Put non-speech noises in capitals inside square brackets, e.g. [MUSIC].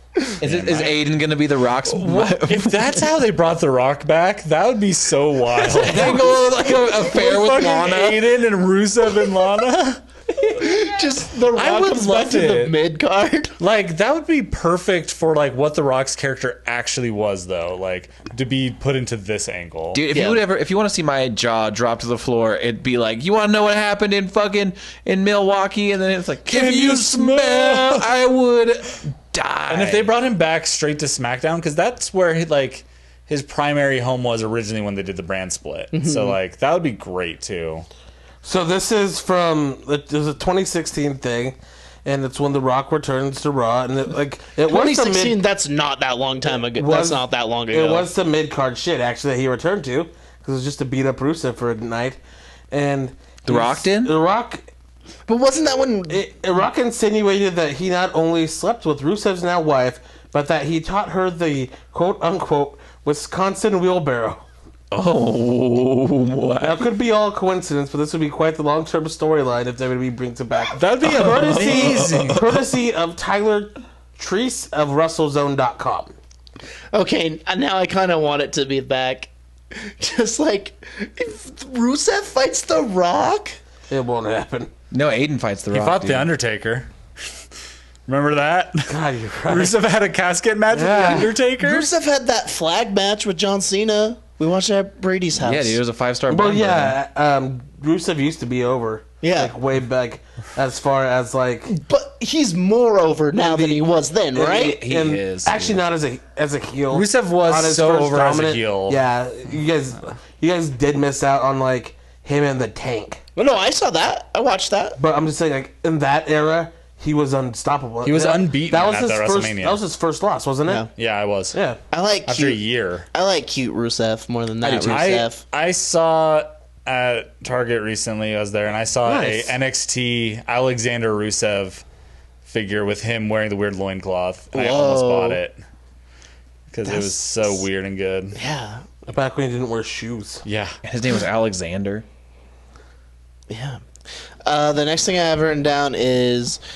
Is, it, is Aiden gonna be the Rock's [LAUGHS] if that's how they brought The Rock back, that would be [LAUGHS] so wild. angle like a affair with Fucking Lana? Aiden and Rusev and Lana. just the I rock would comes back love to the it. mid card. [LAUGHS] Like that would be perfect for like what The Rock's character actually was, though. Like to be put into this angle. Dude, if Yeah. you would ever, if you want to see my jaw drop to the floor, it'd be like, you want to know what happened in fucking in Milwaukee, and then it's like, can, you, you smell? smell? I would die. and if they brought him back straight to SmackDown, because that's where he, like his primary home was originally when they did the brand split. Mm-hmm. So like that would be great too. So this is from it was a 2016 thing, and it's when The Rock returns to Raw, and it, like it was the 2016. mid, that's not that long time ago. that's was- not that long ago. it was the mid card shit actually that he returned to because it was just to beat up Rusev for a night, and The Rock did? The Rock but wasn't that when? it, it- Rock insinuated that he not only slept with Rusev's now wife, but that he taught her the quote unquote Wisconsin wheelbarrow. oh, what? Now, it could be all coincidence, but this would be quite the long term storyline if WWE brings it back. That'd be courtesy, courtesy of Tyler Treese of WrestleZone.com. Okay, and now I kind of want it to be back. [LAUGHS] Just like if Rusev fights The Rock. It won't happen. No, Aiden fights the Rock. Fought dude. the Undertaker. [LAUGHS] Remember [LAUGHS] that? God, you're right. Rusev had a casket match Yeah. with the Undertaker. Rusev had that flag match with John Cena. We watched it at Brady's house. yeah, dude, it was a five star. Well, yeah, um, Rusev used to be over. Yeah. Like, way back as far as, like... But he's more over now than he was then, right? He and is, actually dude. not as a as a heel. Rusev was On his so first over as a dominant- heel. Yeah, you guys, you guys did miss out on like him and the tank. Well, no, I saw that. I watched that. But I'm just saying, like in that era, he was unstoppable. He was unbeaten at that first. WrestleMania. That was his first loss, wasn't it? Yeah. yeah, I was. Yeah. I like After a cute. year. I like cute Rusev more than that I, Rusev. I saw at Target recently. I was there, and I saw Nice. a NXT Alexander Rusev figure with him wearing the weird loincloth. And I almost Whoa. bought it because it was so weird and good. yeah, Back when he didn't wear shoes. Yeah, His name was Alexander. yeah. Uh, the next thing I have written down is